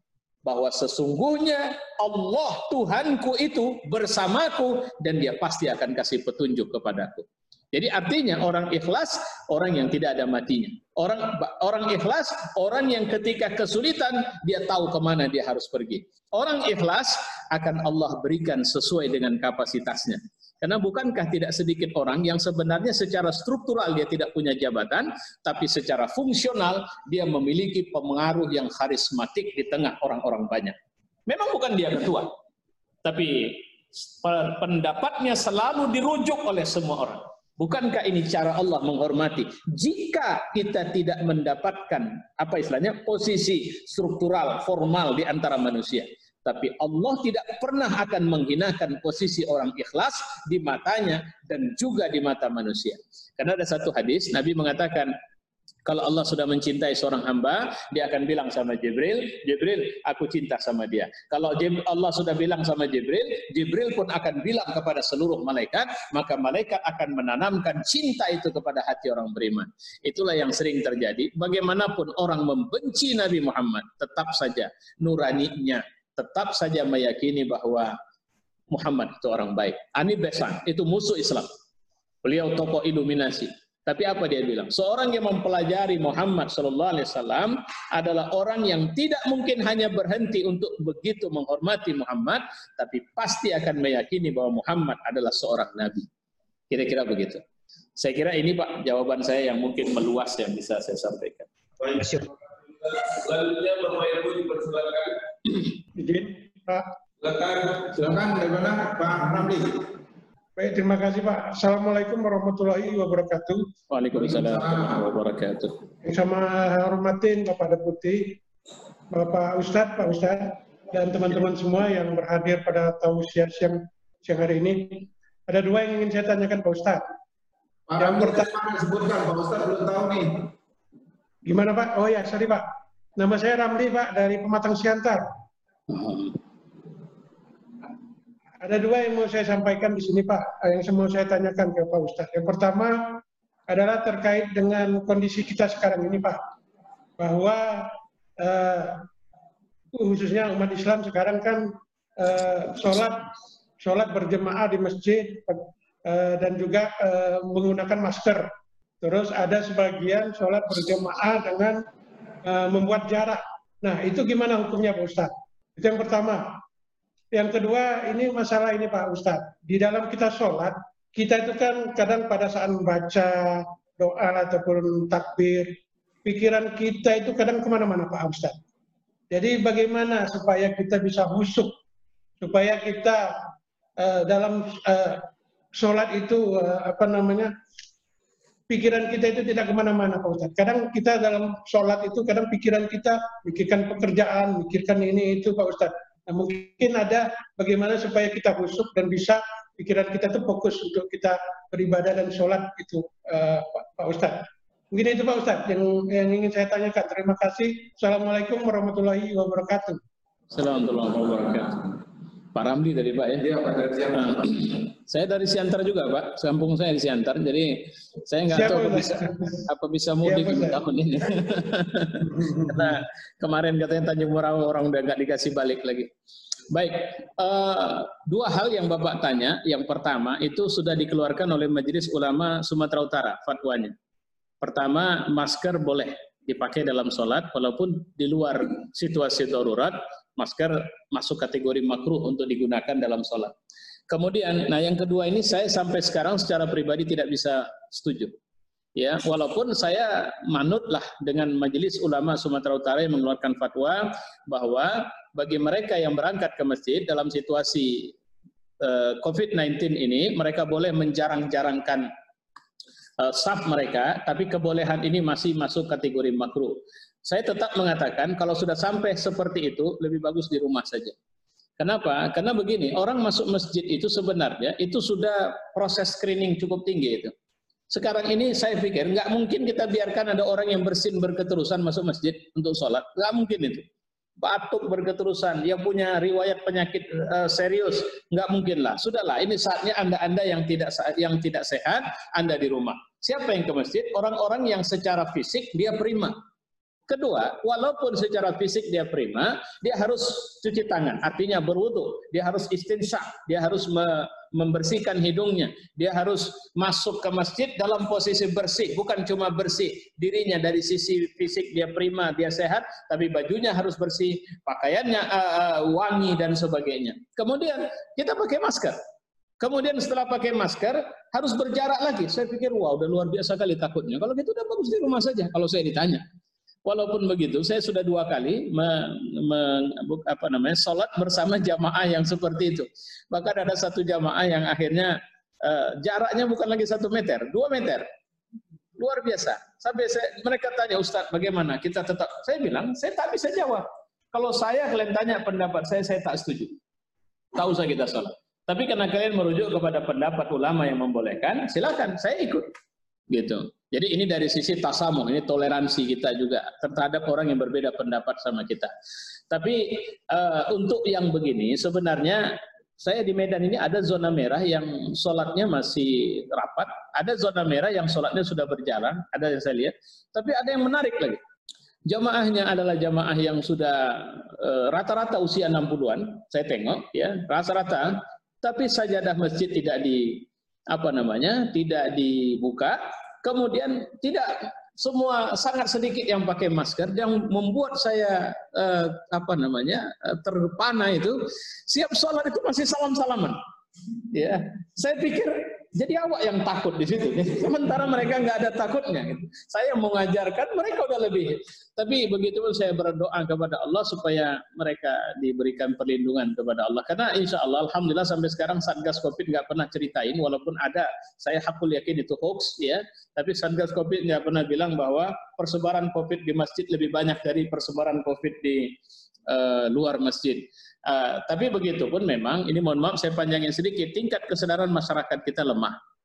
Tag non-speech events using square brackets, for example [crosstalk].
Bahwa sesungguhnya Allah Tuhanku itu bersamaku dan dia pasti akan kasih petunjuk kepadaku. Jadi artinya orang ikhlas orang yang tidak ada matinya. Orang orang ikhlas orang yang ketika kesulitan dia tahu ke mana dia harus pergi. Orang ikhlas akan Allah berikan sesuai dengan kapasitasnya. Karena bukankah tidak sedikit orang yang sebenarnya secara struktural dia tidak punya jabatan, tapi secara fungsional dia memiliki pengaruh yang karismatik di tengah orang-orang banyak. Memang bukan dia ketua, tapi pendapatnya selalu dirujuk oleh semua orang. Bukankah ini cara Allah menghormati? Jika kita tidak mendapatkan apa istilahnya posisi struktural formal di antara manusia, tapi Allah tidak pernah akan menghinakan posisi orang ikhlas di matanya dan juga di mata manusia. Karena ada satu hadis, Nabi mengatakan, kalau Allah sudah mencintai seorang hamba, dia akan bilang sama Jibril, Jibril, aku cinta sama dia. Kalau Allah sudah bilang sama Jibril, Jibril pun akan bilang kepada seluruh malaikat, maka malaikat akan menanamkan cinta itu kepada hati orang beriman. Itulah yang sering terjadi. Bagaimanapun orang membenci Nabi Muhammad, tetap saja nuraninya, tetap saja meyakini bahwa Muhammad itu orang baik. Ani Besan itu musuh Islam. Beliau tokoh iluminasi. Tapi apa dia bilang? Seorang yang mempelajari Muhammad Sallallahu Alaihi Wasallam adalah orang yang tidak mungkin hanya berhenti untuk begitu menghormati Muhammad, tapi pasti akan meyakini bahwa Muhammad adalah seorang nabi. Kira-kira begitu. Saya kira ini Pak jawaban saya yang mungkin meluas yang bisa saya sampaikan. Baik. Selanjutnya Bapak Ibu dipersilakan. Izin, Pak. Silakan. Silakan bagaimana Pak Ramli? Baik, terima kasih Pak. Assalamualaikum warahmatullahi wabarakatuh. Waalaikumsalam warahmatullahi wabarakatuh. Yang sama hormatin Bapak Deputi, Bapak Ustadz, Pak Ustadz, dan teman-teman semua yang berhadir pada tausiah siang, siang hari ini. Ada dua yang ingin saya tanyakan Pak Ustadz. Pak Yang pertama- disebutkan, Pak Ustaz belum tahu nih. Gimana Pak? Oh ya, sorry Pak. Nama saya Ramli Pak, dari Pematang Siantar. Ada dua yang mau saya sampaikan di sini Pak, yang mau saya tanyakan ke Pak Ustadz. Yang pertama adalah terkait dengan kondisi kita sekarang ini Pak, bahwa eh, khususnya umat Islam sekarang kan eh, sholat sholat berjemaah di masjid eh, dan juga eh, menggunakan masker. Terus ada sebagian sholat berjemaah dengan eh, membuat jarak. Nah itu gimana hukumnya Pak Ustadz? Itu yang pertama. Yang kedua, ini masalah ini Pak Ustadz. Di dalam kita sholat, kita itu kan kadang pada saat membaca doa ataupun takbir, pikiran kita itu kadang ke mana-mana Pak Ustadz. Jadi bagaimana supaya kita bisa husuk, supaya kita eh, dalam eh, sholat itu eh, apa namanya pikiran kita itu tidak ke mana-mana Pak Ustadz. Kadang kita dalam sholat itu kadang pikiran kita mikirkan pekerjaan, mikirkan ini itu Pak Ustadz. Nah, mungkin ada bagaimana supaya kita husuk dan bisa pikiran kita itu fokus untuk kita beribadah dan sholat itu eh, Pak, Pak Ustadz. Mungkin itu Pak Ustadz yang, yang ingin saya tanyakan. Terima kasih. Assalamualaikum warahmatullahi wabarakatuh. Assalamualaikum warahmatullahi wabarakatuh. Pak Ramli tadi Pak ya. Iya Pak dari siapa? Nah, saya dari Siantar juga Pak, kampung saya di Siantar, jadi saya nggak tahu apa bisa apa bisa mudik Siapa, tahun ini. [laughs] Karena kemarin katanya Tanjung Morawa orang udah nggak dikasih balik lagi. Baik, eh, dua hal yang Bapak tanya. Yang pertama itu sudah dikeluarkan oleh Majelis Ulama Sumatera Utara fatwanya. Pertama, masker boleh dipakai dalam sholat walaupun di luar situasi darurat, masker masuk kategori makruh untuk digunakan dalam sholat. Kemudian, nah yang kedua ini saya sampai sekarang secara pribadi tidak bisa setuju. Ya, walaupun saya manutlah dengan Majelis Ulama Sumatera Utara yang mengeluarkan fatwa bahwa bagi mereka yang berangkat ke masjid dalam situasi eh, COVID-19 ini, mereka boleh menjarang-jarangkan eh, saf mereka, tapi kebolehan ini masih masuk kategori makruh. Saya tetap mengatakan kalau sudah sampai seperti itu, lebih bagus di rumah saja. Kenapa? Karena begini, orang masuk masjid itu sebenarnya itu sudah proses screening cukup tinggi itu. Sekarang ini saya pikir nggak mungkin kita biarkan ada orang yang bersin berketerusan masuk masjid untuk sholat. Nggak mungkin itu. Batuk berketerusan, yang punya riwayat penyakit eh, serius, nggak mungkin lah. Sudahlah, ini saatnya anda-anda yang tidak yang tidak sehat, anda di rumah. Siapa yang ke masjid? Orang-orang yang secara fisik dia prima. Kedua, walaupun secara fisik dia prima, dia harus cuci tangan, artinya berwudu, dia harus istinsyak, dia harus me- membersihkan hidungnya, dia harus masuk ke masjid dalam posisi bersih, bukan cuma bersih dirinya dari sisi fisik dia prima, dia sehat, tapi bajunya harus bersih, pakaiannya uh, uh, wangi dan sebagainya. Kemudian kita pakai masker. Kemudian setelah pakai masker harus berjarak lagi. Saya pikir wah udah luar biasa kali takutnya. Kalau gitu udah bagus di rumah saja. Kalau saya ditanya. Walaupun begitu, saya sudah dua kali me, me, apa namanya sholat bersama jamaah yang seperti itu. Bahkan ada satu jamaah yang akhirnya uh, jaraknya bukan lagi satu meter, dua meter. Luar biasa. Sampai saya, mereka tanya, Ustadz bagaimana? Kita tetap, saya bilang, saya tak bisa jawab. Kalau saya kalian tanya pendapat saya, saya tak setuju. Tahu saya kita sholat. Tapi karena kalian merujuk kepada pendapat ulama yang membolehkan, silakan, saya ikut. Gitu. Jadi ini dari sisi tasamu, ini toleransi kita juga terhadap orang yang berbeda pendapat sama kita. Tapi uh, untuk yang begini, sebenarnya saya di Medan ini ada zona merah yang sholatnya masih rapat, ada zona merah yang sholatnya sudah berjalan, ada yang saya lihat. Tapi ada yang menarik lagi. Jamaahnya adalah jamaah yang sudah rata-rata uh, usia 60-an, saya tengok ya, rata-rata, tapi sajadah masjid tidak di apa namanya, tidak dibuka, kemudian tidak semua sangat sedikit yang pakai masker. Yang membuat saya eh, apa namanya eh, terpana itu siap sholat itu masih salam salaman ya saya pikir jadi awak yang takut di situ. Sementara mereka nggak ada takutnya. Saya mau ngajarkan, mereka udah lebih. Tapi begitu pun saya berdoa kepada Allah supaya mereka diberikan perlindungan kepada Allah. Karena insya Allah, Alhamdulillah sampai sekarang Satgas Covid nggak pernah ceritain, walaupun ada, saya hakul yakin itu hoax, ya. Tapi Satgas Covid nggak pernah bilang bahwa persebaran Covid di masjid lebih banyak dari persebaran Covid di uh, luar masjid. Uh, tapi begitu pun memang ini mohon maaf saya panjangin sedikit tingkat kesadaran masyarakat kita lemah.